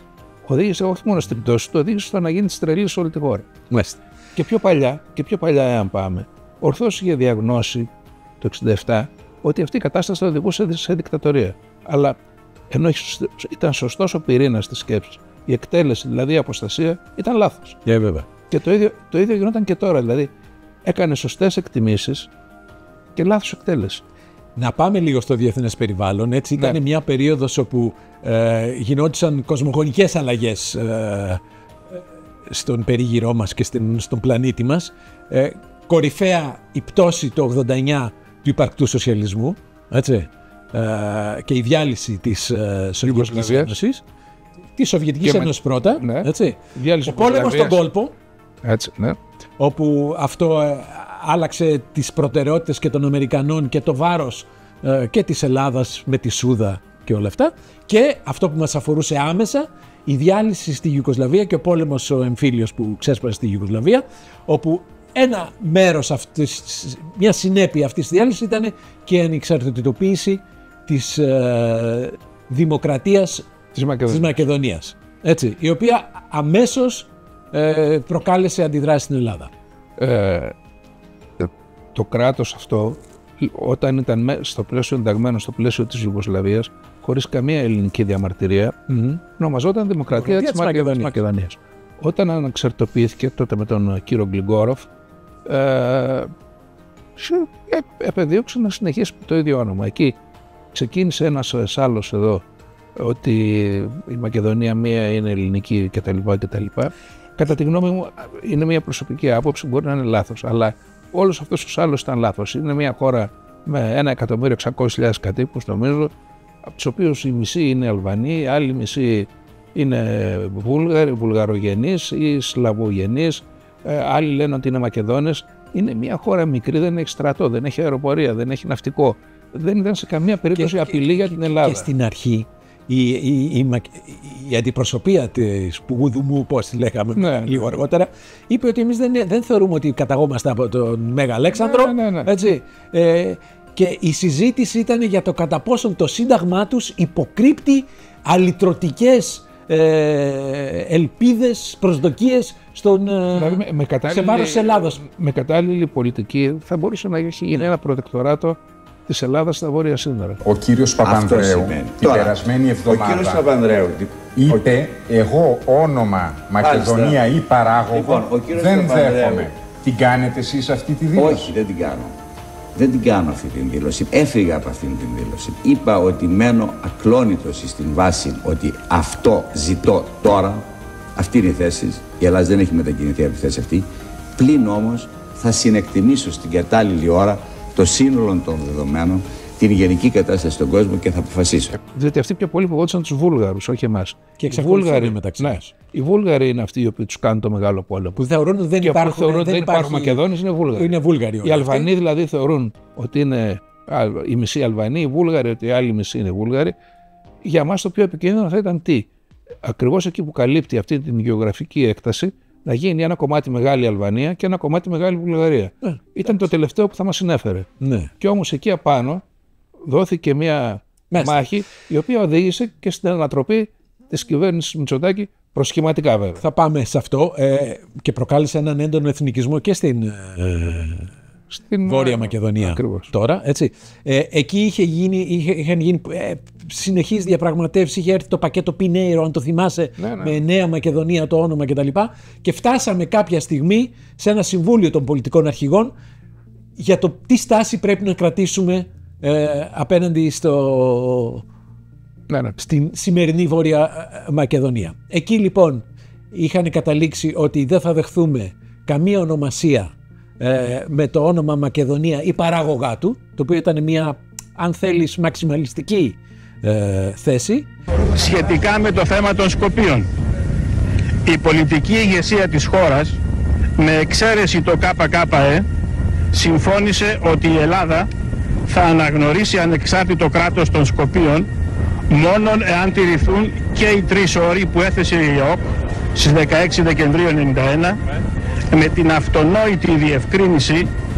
οδήγησε όχι μόνο στην πτώση του, οδήγησε στο να γίνει της τρελής σε όλη τη χώρα. Μάλιστα. Και πιο παλιά, και πιο παλιά εάν πάμε, ορθώς είχε διαγνώσει το 67 ότι αυτή η κατάσταση θα οδηγούσε σε δικτατορία. Αλλά ενώ είχε σωσ- ήταν σωστός ο πυρήνας της σκέψης, η εκτέλεση, δηλαδή η αποστασία, ήταν λάθος. Yeah, βέβαια. Και το ίδιο, το ίδιο γινόταν και τώρα. Δηλαδή έκανε σωστές εκτιμήσεις και λάθος εκτέλεση. Να πάμε λίγο στο διεθνές περιβάλλον. Έτσι ήταν Ναι. μια περίοδος όπου ε, γινόντουσαν κοσμογονικές αλλαγές ε, στον περίγυρό μας και στην, στον πλανήτη μας. Ε, κορυφαία η πτώση το 89 του υπαρκτού σοσιαλισμού έτσι, ε, και η διάλυση της ε, Σοβιετικής Ιουγκοσλαβίας. Ένωσης. Της Σοβιετικής Και με- Ένωσης πρώτα. Ναι. Έτσι. Διάλυση Ο πόλεμος στον Ιουγκοσλαβίας. κόλπο Έτσι, ναι. όπου αυτό ε, άλλαξε τις προτεραιότητες και των Αμερικανών και το βάρος ε, και της Ελλάδας με τη Σούδα και όλα αυτά και αυτό που μας αφορούσε άμεσα η διάλυση στη Ιουγκοσλαβία και ο πόλεμος ο εμφύλιος που ξέσπασε στη Ιουγκοσλαβία όπου ένα μέρος αυτής, μια συνέπεια αυτής της διάλυσης ήταν και η ανεξαρτητοποίηση της ε, Δημοκρατίας της Μακεδονίας. της Μακεδονίας. Έτσι, η οποία αμέσως ε, προκάλεσε αντιδράσεις στην Ελλάδα. Ε, το κράτος αυτό όταν ήταν με- στο πλαίσιο ενταγμένο στο πλαίσιο της Ιουγκοσλαβίας χωρίς καμία ελληνική διαμαρτυρία ονομαζόταν Δημοκρατία, Δημοκρατία της, της Μακε- Μακεδονίας. της Μακεδονίας. Όταν αναξαρτοποιήθηκε τότε με τον κύριο Γκλιγκόροφ ε, σε- ε, επεδίωξε να συνεχίσει με το ίδιο όνομα. Εκεί ξεκίνησε ένας άλλος εδώ ότι η Μακεδονία μία είναι ελληνική κτλ. κτλ. Κατά τη γνώμη μου είναι μια προσωπική άποψη, μπορεί να είναι λάθος, αλλά όλος αυτός ο άλλος ήταν λάθος. Είναι μια χώρα με 1.600.000 κατοίκους νομίζω, από τους οποίους η μισή είναι Αλβανοί, η άλλη μισή είναι Βούλγαροι, Βουλγαρογενείς ή Σλαβογενείς, ε, άλλοι λένε ότι είναι Μακεδόνες. Είναι μια χώρα μικρή, δεν έχει στρατό, δεν έχει αεροπορία, δεν έχει ναυτικό. Δεν ήταν σε καμία περίπτωση απειλή για την Ελλάδα. Και στην αρχή η, η, η, Μακ- η αντιπροσωπεία της Πουγουδουμού, πώς τη λέγαμε Ναι, λίγο αργότερα, είπε ότι εμείς δεν, δεν θεωρούμε ότι καταγόμαστε από τον Μέγα Αλέξανδρο. Ναι, ναι, ναι. Έτσι. Ε, και η συζήτηση ήταν για το κατά πόσον το σύνταγμά τους υποκρύπτει αλυτρωτικές ε, ελπίδες, προσδοκίες στον, ε, Δηλαδή, με, με σε κατάλληλη, βάρος της Ελλάδος. με κατάλληλη πολιτική θα μπορούσε να έχει γίνει ένα προτεκτοράτο της Ελλάδας στα βόρεια σύνορα. Ο κύριος Αυτό Παπανδρέου σημαίνει. την Τώρα, περασμένη Ο κύριος εβδομάδα Παπανδρέου. είπε εγώ όνομα Μακεδονία Μάλιστα. ή παράγωγο Λοιπόν, ο κύριος δεν Παπανδρέου. δέχομαι. Την κάνετε εσείς αυτή τη δήλωση; Όχι, δεν την κάνω. Δεν την κάνω αυτή την δήλωση. Έφυγα από αυτήν την δήλωση. Είπα ότι μένω ακλόνητος στην βάση ότι αυτό ζητώ τώρα. Αυτή είναι η θέση. Η Ελλάδα δεν έχει μετακινηθεί από τη θέση αυτή. Πλην όμως θα συνεκτιμήσω στην κατάλληλη ώρα το σύνολο των δεδομένων, την γενική κατάσταση στον κόσμο και θα αποφασίσω. Διότι αυτοί πιο πολύ φοβόντουσαν τους Βούλγαρους, όχι εμάς. Και εξακολουθούν μεταξύ ναι, τους. οι Βούλγαροι είναι αυτοί οι οποίοι τους κάνουν το μεγάλο πόλεμο. Που θεωρούν ότι δεν και υπάρχουν, που θεωρούν ότι δεν δεν υπάρχουν υπάρχει- Μακεδόνες είναι Βούλγαροι. Είναι Βούλγαροι όλοι Οι Αλβανοί αυτοί. δηλαδή θεωρούν ότι είναι α, η μισή Αλβανοί, οι Βούλγαροι ότι η άλλη μισή είναι Βούλγαροι. Για μας το πιο επικίνδυνο θα ήταν τι; Ακριβώς εκεί που καλύπτει αυτή την γεωγραφική έκταση να γίνει ένα κομμάτι μεγάλη Αλβανία και ένα κομμάτι μεγάλη Βουλγαρία. ήταν το τελευταίο που θα μας συνέφερε. Ναι. Και όμως εκεί απάνω δόθηκε μια Μάλιστα. μάχη η οποία οδήγησε και στην ανατροπή της κυβέρνησης Μητσοτάκη προσχηματικά βέβαια. Θα πάμε σε αυτό ε, και προκάλεσε έναν έντονο εθνικισμό και στην ε, Στην Βόρεια ε, Μακεδονία ακριβώς. τώρα. Έτσι. Ε, εκεί είχε γίνει, είχε, είχαν γίνει ε, συνεχείς διαπραγματεύσεις, είχε έρθει το πακέτο Πινέιρο, αν το θυμάσαι, Ναι, ναι. με Νέα Μακεδονία το όνομα κτλ. Και φτάσαμε κάποια στιγμή σε ένα συμβούλιο των πολιτικών αρχηγών για το τι στάση πρέπει να κρατήσουμε ε, απέναντι στο, Ναι, ναι. στην σημερινή Βόρεια ε, Μακεδονία. Εκεί λοιπόν είχαν καταλήξει ότι δεν θα δεχθούμε καμία ονομασία ε, με το όνομα Μακεδονία ή παράγωγά του, το οποίο ήταν μια, αν θέλεις, μαξιμαλιστική ε, θέση. σχετικά με το θέμα των Σκοπίων. Η πολιτική ηγεσία της χώρας, με εξαίρεση το ΚΚΕ, συμφώνησε ότι η Ελλάδα θα αναγνωρίσει ανεξάρτητο κράτος των Σκοπίων μόνον εάν τηρηθούν και οι τρεις όροι που έθεσε η ΕΟΚ στις 16 Δεκεμβρίου 1991 με την αυτονόητη διευκρίνηση